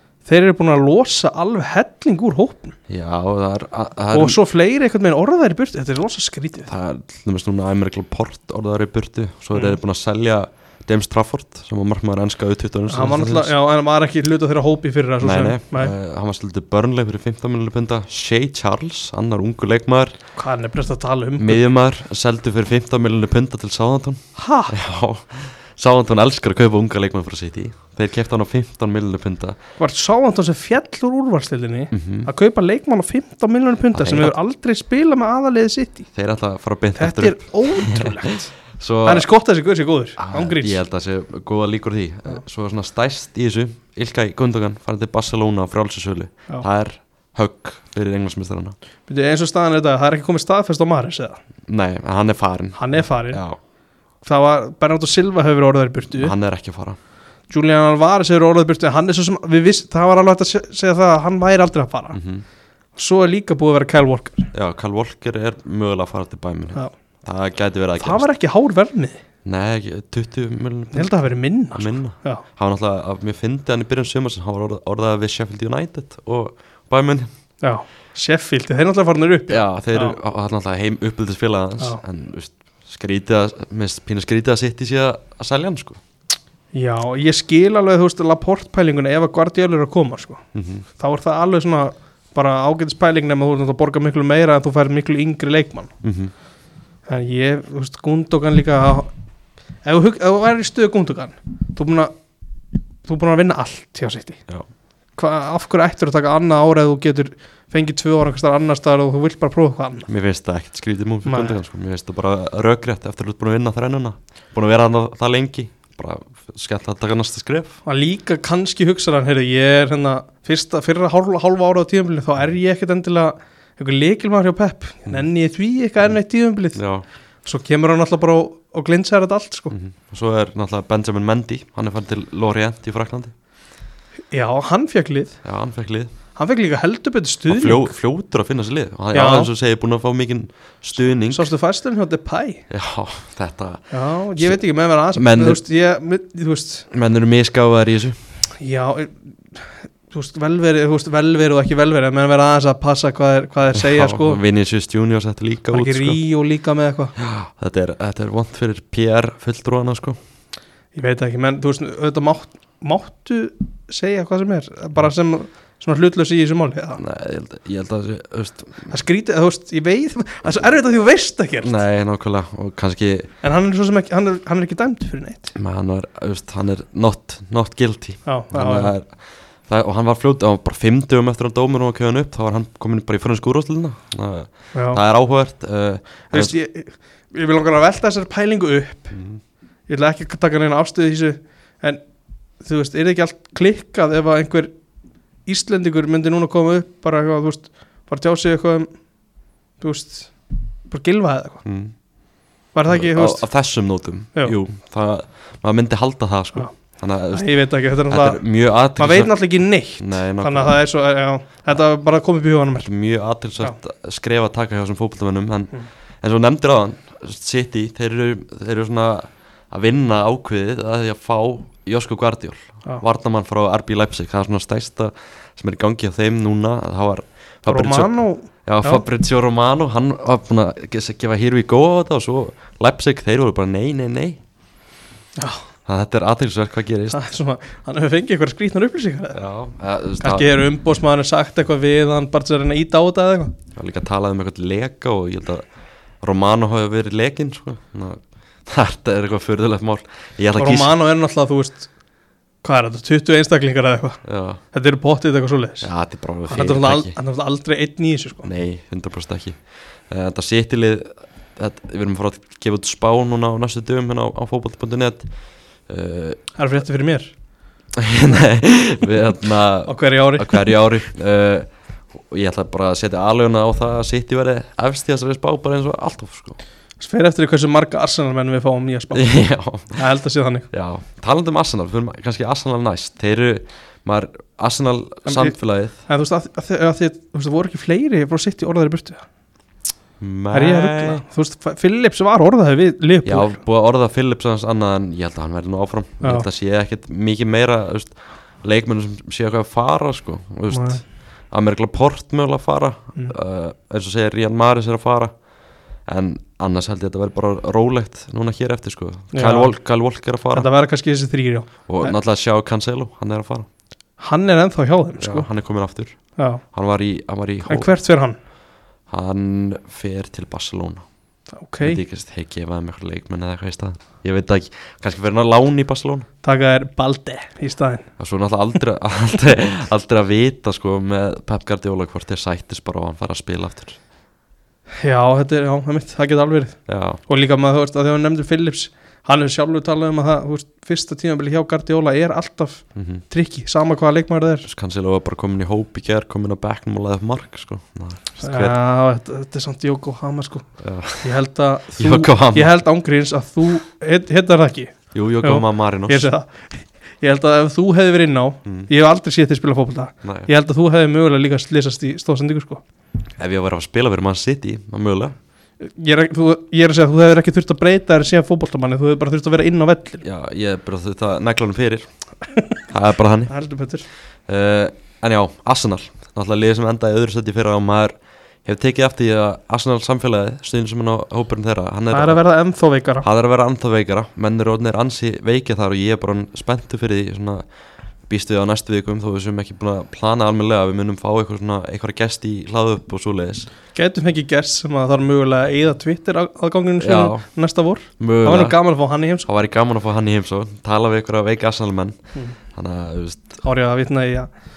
Þeir eru búin að losa alveg helling úr hópn já, það er, að- það Og er um svo fleiri einhvern veginn orðaðir í burtu Þetta er losa skrítið það er til dæmis núna Amerikla Port orðaður í burtu svo Mm. er þeir búin að selja James Trafford sem var markmaður ennska auðvitaður Hann var náttúrulega, já, en hann var ekki hluta þeirra hópi fyrir það svo um- Nei, sem- nei, uh, hann var slutið börnleik fyrir 15 miljonir punda Shea Charles, annar ungu leikmaður Hvað er nefnilegst að tala um? miðjumar, seldu fyrir 15 miljonir punda til Sáðantón Ha? Já, Sáðantón elskar að kaupa unga leikmaður frá City Þeir kefti hann á 15 miljonir punda Var sáandum sem fjall úr úrvarsliðinni Mhm. að kaupa leikmann á 15 miljónum punta Það sem er hefur aldrei spilað með aðaliðið sitt í Þeir ætla að fara beint Þetta eftir er ótrúlegt Svo, Hann er skott að þessi guður sé góður Ah, Ángríns Ég held að það sé góða líkur því Svo svona stæst í þessu Ilkay Gundogan farið til Barcelona á frjálsinsölu Já. Það er högg fyrir englansmistarana Byrju, Eins og staðan er þetta, það er ekki komið staðfest á Maris eða Nei, en hann er farin Hann er farin Já, Það var Bernardo Silva hefur orðið þær burtu hann er ekki að fara Julian Alvarez hefur orðið burtu hann er svo sem, við viss, það var alveg hægt að se- segja það að hann væri aldrei að fara mm svo er líka búið að vera Kyle Walker Já, Karl Volker er mögulega að fara til bæminu Já. Það gæti verið að það var ekki hár vermið, Nei, ekki, 20 ég held að það hafi verið minna sko. minna Já. Það var náttúrulega, að mér fyndi hann í byrjun sumar sem hann var orð- orðaði við Sheffield United og bæminn Já. Sheffield, þeir náttúrulega farinir upp Já, þeir eru Já. og það er náttúrulega heim uppbyldisfélagans Já. en þú veist, skrítið að, minnst pínu skrítið að sitt í síða að selja hann sko Já, ég skil alveg, þú veist, Laporte-pælingun ef að Guardiola er að koma, sko mm þá er það alveg svona bara ágætispæling nema þú ert að borga miklu meira en þú fær miklu yngri leikmann mhm. en ég, þú veist, Gundogan líka ef þú hug- ef þú væri í stöðu Gundogan þú er búin að þú er búin að vinna allt hjá City Já. Hva, af hverju ættir að taka annað ára ef þú getur fengið tvö ára einhverstaðar annar staðar og þú vilt bara prófa hvað annað Mér finnst það ekkert skrítið múið fyrir Nei. Gundogan sko. Mér finnst það bara rökrétt eftir að þú ert búin að vinna þrænuna búin að vera hann það lengi bara skemmt að taka næsta skref og líka kannski hugsa hann, heyrðu, ég er hérna fyrsta, fyrra hálfa, hálfa ára á tíðanbilið þá er ég ekkert endilega einhver leikilmaður hjá Pep, Mm. en ég því eitthvað enn eitt tíðanbilið Já, svo kemur hann alltaf bara og, og glinsaður þetta allt sko. mm og svo er náttúrulega Benjamin Mendy hann er fann til Lorient í Fraklandi já, hann fekk lið Já, hann fekk lið hann fekk líka heldur betur hann stuðning fljó, fljótur að finna sér lið og hann er Já. aðeins og segir búin að fá mikinn stuðning sástu fæsturinn hjá Depay Já, þetta já, ég veit ekki með vera aðeins Menn- þú veist, ég, mi- þú veist menn eru misgáðar í þessu já eh, þú veist, velverið, þú veist, velverið og ekki velverið menn vera aðeins að passa hvað er, hvað er segja sko, Vinicius Junior setti líka var út ekki sko. Ríó líka með eitthvað Þetta er, þetta er vond fyrir PR fulltrúana sko ég veit ekki, menn, þú veist, auðvitað mátt, máttu segja hvað sem er bara sem svona hlutlaus í þessu máli það, Nei, ég held, ég held að þessi, veist, það skrítið, þú veist, ég veit það er svo erfitt að því þú veist ekki nei, nákvæmlega og kannski, en hann er svo sem ekki, hann er, hann er ekki dæmd fyrir neitt maður, hann er, veist, hann er not, not guilty já, Þannig að það er, það, og hann var fljótt, hann var bara fimm dögum eftir að dómur og köðan upp, þá var hann komin bara í fyrir skúrúsluna það, já. það er áhugavert uh, Þú veist, ég, ég, ég vil langar að velta þessari pælingu upp Mhm. ég ætla ekki að taka neina afstöðu í þessu en þú veist, er það ekki allt klikkað ef að einhver Íslendingur myndi núna koma upp bara eitthvað, þú veist, bara tjá sig eitthvað um, þú veist, bara gilfa eða eitthvað, mm, var það ekki, á, þú veist á þessum nótum, Já. jú það, maður myndi halda það sko Já. þannig að þú Æ, veist, ég veit ekki, þetta þetta er er náttúrulega mjög maður veit aðtilsvægt náttúrulega ekki neitt Nei, nákvæmlega. þannig að það er svo, já, þetta er bara komið upp í huganum mér Þetta er mjög aðtilsvægt skref að taka hjá þessum fókbaltamönnum en, Mm. en svo nefndir á hann City, þeir eru, þeir eru svona að vinna ákveðið að því að fá Josko Guardiol, Já. varnamann frá RB Leipzig, það er svona stæsta sem er í gangi á þeim núna að það var Fabrizio, Romano, já, já. Fabrizio Romano hann var búin að ge- gefa hér við góða þetta og svo Leipzig, þeir voru bara nei, nei, nei Já. Þannig að þetta er aðtilsvægt hvað gerist það er svona hann hefur fengið eitthvað skrýtnar upplýsingar eða? Já, eða, þú veist, það- kannski er umbósmaður sagt eitthvað við hann bara til að reyna að íta á þetta eða eitthvað Það var líka að talað um eitthvað leka og ég held að Romano hafi verið lekinn sko. Ná, Þetta er eitthvað fyrðulegt mál Ég ætla að gísa Romano er náttúrulega, þú veist hvað er þetta, 20 einstaklingar eða eitthvað Já, þetta eru pottið eitthvað svo leiðis Já, þetta er bara hann er fyrir náttúrulega ekki al- hann er náttúrulega aldrei einn í þessu sko. Nei, 100% ekki Eh, Þetta sittilið þetta, Við erum að fara að gefa út spá núna á næstu dögum hérna á, á fótboll.net uh, það er frétti fyrir mér Nei, við hérna á hverju ári á hverju ári uh, og ég ætla bara að setja alveguna á það að sitti verið efst í þessari spá bara eins og alltaf sko. það fer eftir því hversu marga Arsenal menn við fáum nýja spá Já, það held að sé þannig Já, talandi um Arsenal, fyrir ma- kannski Arsenal næst Þeir eru, maður, Arsenal En- samfélagið en þú veist, að, að, að, að, þú veist það voru ekki fleiri frá sitt í orðaðri burtu er ég að ruggla Nei. þú veist, F- Phillips var orðaði við Já, Liverpool búið að orða Phillips aðeins annað en ég held að hann verði nú áfram Ég Já. held að sé ekkit mikið meira þú veist, leikmennum sem sé eitthvað að fara sko, þú veist, Amerikla Port mögulega að fara Mm. uh, eins og segir Rían Maris er að fara en annars held ég að þetta verði bara rólegt núna hér eftir sko Já. Kyle Walk, Kyle Walk er að fara þetta verður kannski þessi þrýri og en- náttúrulega sjá Cancelo, hann er að fara hann er ennþá hjá þeim sko. Já, hann er komin aftur Já. hann var í, hann var í en hvert fer hann? Hann fer til Barcelona ok, okay. Ég veit ekki hvort þeir gefa þeim eitthvað leikmenn eða eitthvað í stað Ég veit það ekki, kannski fer hann að lána í Barcelona taka þér Balde í staðin Það er svo náttúrulega aldrei, aldrei, aldrei að vita sko með Pep Guardiola hvort þeir sættis bara og hann fara að spila aftur já, þetta er, já, það er mitt, það geta alveg verið Já, og líka maður, þú veist, að þegar hann nefndir Phillips hann hefur sjálfur talað um að það, þú veist, fyrsta tímabili hjá Guardiola er alltaf mm -hmm. trikki, sama hvaða leikmaður það er Cancelo var bara komin í hóp í ger, komin á bekknum og laðið upp mark sko Ná, veist hver, Já, þetta, þetta er samt Jóko Hama sko Já. Ég held að þú, Yokohama. ég held ángríns að þú, heit- heitar það ekki Jú, jú, Jú. koma að Marinos Ég sé það ég held að ef þú hefði verið inn á Mm. ég hef aldrei séð þið spila fótbolta Nei. ég held að þú hefði mögulega líka slýsast í stóðsendingu sko. Ef ég var að spila fyrir mann City, maður mögulega ég, er, ekki- þú, ég er að segja að þú hefur ekki þurft að breyta þér síðan fótboltamanni, þú hefur bara þurft að vera inn á vellin Já, ég er bara þetta neglanum fyrir Það er bara hann heldur betur uh, En já, Arsenal Náttúrulega liðið sem endaði í öðru seti fyrir og maður hefur tekið eftir því að Arsenal samfélagið stuðin sem hann á hópurinn þeirra hann það er að verða ennþá veikara það er að vera anþá veikara menn eru orðinir ansi veikið þar og ég er bara spenntu fyrir því svona býst við á næstu vikum þó við sem ekki búin að plana almennilega að við munum fá eitthvað svona eitthvað gest í hlaðu upp og svo leiðis gætum ekki gerst sem að það er mögulega eða Twitter aðganginu Já. sem næsta vor það var nú mögulega, gaman að fá hann í heims þá væri gaman að fá hann í heimsó tala við eitthvað veika asanalmenn Mm. þannig að, þú veist, árið að vitna í að